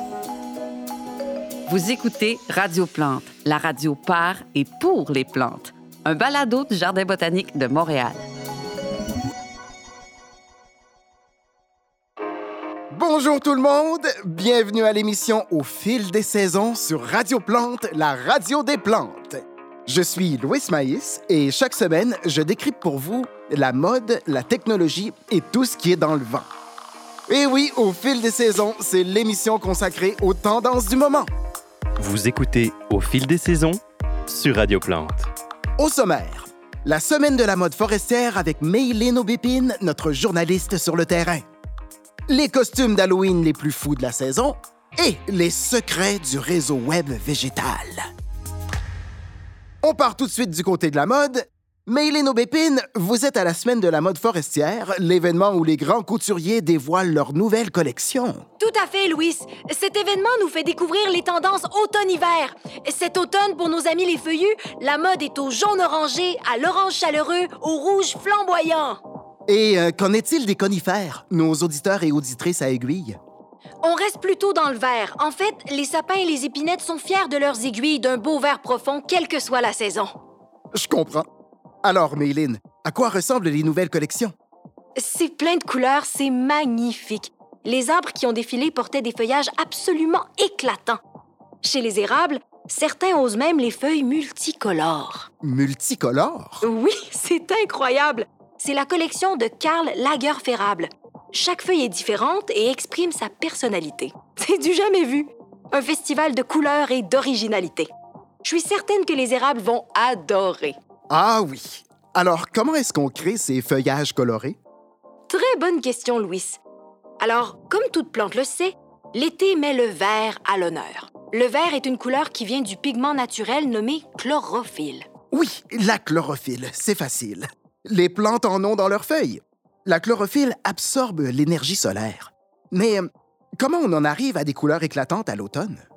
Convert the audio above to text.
Vous écoutez Radio Plante, la radio par et pour les plantes, un balado du Jardin botanique de Montréal. Bonjour tout le monde, bienvenue à l'émission Au fil des saisons sur Radio Plante, la radio des plantes. Je suis Louis Maïs et chaque semaine, je décrypte pour vous la mode, la technologie et tout ce qui est dans le vent. Et oui, Au fil des saisons, c'est l'émission consacrée aux tendances du moment. Vous écoutez Au fil des saisons sur Radio Plante. Au sommaire, la semaine de la mode forestière avec Maylin Aubépine, notre journaliste sur le terrain. Les costumes d'Halloween les plus fous de la saison et les secrets du réseau web végétal. On part tout de suite du côté de la mode. Maylin Aubépine, vous êtes à la semaine de la mode forestière, l'événement où les grands couturiers dévoilent leur nouvelle collection. Tout à fait, Louis. Cet événement nous fait découvrir les tendances automne-hiver. Cet automne, pour nos amis les feuillus, la mode est au jaune orangé, à l'orange chaleureux, au rouge flamboyant. Et euh, qu'en est-il des conifères, nos auditeurs et auditrices à aiguille? On reste plutôt dans le vert. En fait, les sapins et les épinettes sont fiers de leurs aiguilles d'un beau vert profond, quelle que soit la saison. Je comprends. Alors, Maylin, à quoi ressemblent les nouvelles collections? C'est plein de couleurs, c'est magnifique. Les arbres qui ont défilé portaient des feuillages absolument éclatants. Chez les érables, certains osent même les feuilles multicolores. Multicolores? Oui, c'est incroyable. C'est la collection de Karl Lagerférable. Chaque feuille est différente et exprime sa personnalité. C'est du jamais vu. Un festival de couleurs et d'originalité. Je suis certaine que les érables vont adorer. Ah oui. Alors, comment est-ce qu'on crée ces feuillages colorés? Très bonne question, Louis. Alors, comme toute plante le sait, l'été met le vert à l'honneur. Le vert est une couleur qui vient du pigment naturel nommé chlorophylle. Oui, la chlorophylle, c'est facile. Les plantes en ont dans leurs feuilles. La chlorophylle absorbe l'énergie solaire. Mais euh, comment on en arrive à des couleurs éclatantes à l'automne?